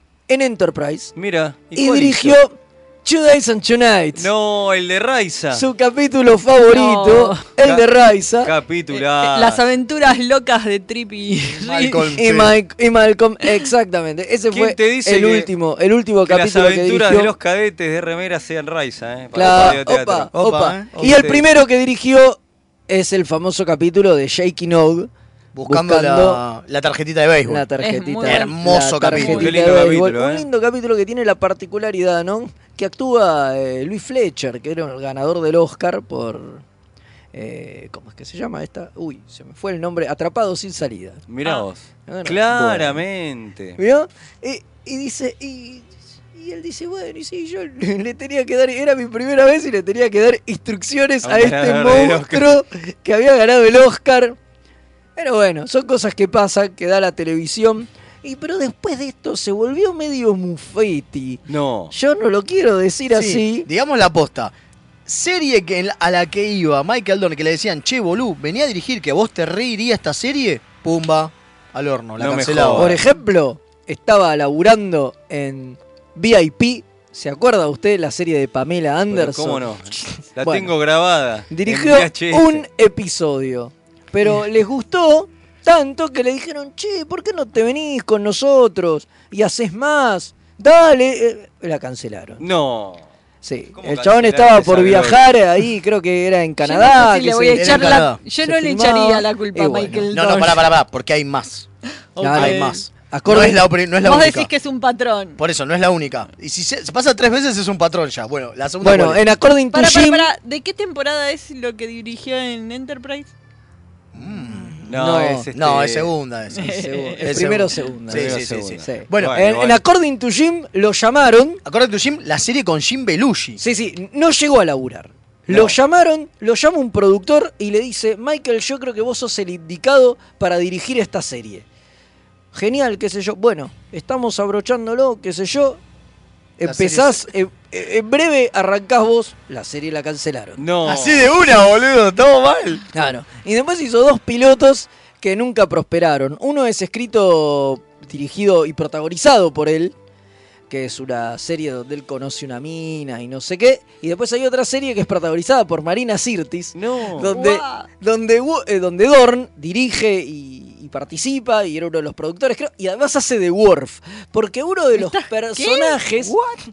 en Enterprise Mira. y, cuál dirigió hizo? Two Days and Two Nights. No, el de Raiza. Su capítulo favorito, No. el de Raiza. Eh, Capitular. Las aventuras locas de Trippy. Malcolm, Y, sí. Mike- y Malcolm, exactamente. Ese ¿Quién fue te dice el que- último, el último que las capítulo que aventuras dirigió. de los cadetes de remera sean Raiza, ¿eh? Claro, el radioteatro. opa, Opa, opa. eh. Y Opa. el primero que dirigió es el famoso capítulo de Shaky Nog, buscando la, la tarjetita de béisbol. la Es muy tarjetita. bueno. Hermoso capítulo. la tarjetita Qué lindo de béisbol. capítulo, Un eh. lindo capítulo que tiene la particularidad, ¿no? Que actúa eh, Luis Fletcher, que era el ganador del Oscar por... eh, ¿Cómo es que se llama esta? Uy, se me fue el nombre. Atrapado sin salida. Mirá Ah. vos. Bueno, Claramente. ¿Vio? Y, y dice, y, y él dice, bueno, y sí, yo le tenía que dar, era mi primera vez y le tenía que dar instrucciones a A un este ganador del monstruo que había ganado el Oscar. Pero bueno, son cosas que pasan, que da la televisión. Y pero después de esto se volvió medio mufeti. No. Yo no lo quiero decir Sí, así. Digamos la posta. Serie que en la- a la que iba Michael Dorn, que le decían, che, bolú, venía a dirigir, que a vos te reiría esta serie, pumba, al horno, la No me cancelaba. jodas. Por ejemplo, estaba laburando en VIP. ¿Se acuerda usted la serie de Pamela Pero Anderson? ¿Cómo no? La Bueno. tengo grabada. en Dirigió VHS. un episodio. Pero les gustó tanto que le dijeron, che, ¿por qué no te venís con nosotros y haces más? Dale. eh, La cancelaron. No. Sí. ¿Cómo El chabón cancelaron estaba esa por gloria? viajar ahí, creo que era en Yo no Canadá. sé si que le voy se- a era en echar la, Canadá. yo Se no le filmaba, echaría la culpa y a bueno. Michael No, no, Dorn. pará, pará, pará, porque hay más. Claro. Hay más. Acorde- Eh, No es la, opri- no es la Vos única. decís que es un patrón. Por eso, no es la única. Y si se, se pasa tres veces es un patrón ya. Bueno, la segunda. Bueno, cuál es? en According to Pará, pará, Jim- pará. ¿De qué temporada es lo que dirigió en Enterprise? No, No, es este- No, es segunda. Es. este- Es segu- Es el primero segunda. segunda. Sí, Primero, sí, sí, segunda. sí. Sí. Bueno, en, en igual. According to Jim lo llamaron. Acordate tu Jim, la serie con Jim Belushi. Sí, sí, no llegó a laburar. No. Lo llamaron, lo llama un productor y le dice, Michael, yo creo que vos sos el indicado para dirigir esta serie. Genial, qué sé yo. Bueno, estamos abrochándolo, qué sé yo. La Empezás, en, en breve arrancás vos, la serie la cancelaron. No. Así de una, boludo, todo mal. Claro. Y después hizo dos pilotos que nunca prosperaron. Uno es escrito, dirigido y protagonizado por él, que es una serie donde él conoce una mina y no sé qué. Y después hay otra serie que es protagonizada por Marina Sirtis, No. donde, donde, Wo- eh, donde Dorn dirige y, y participa y era uno de los productores, creo. Y además hace de Worf, porque uno de los personajes,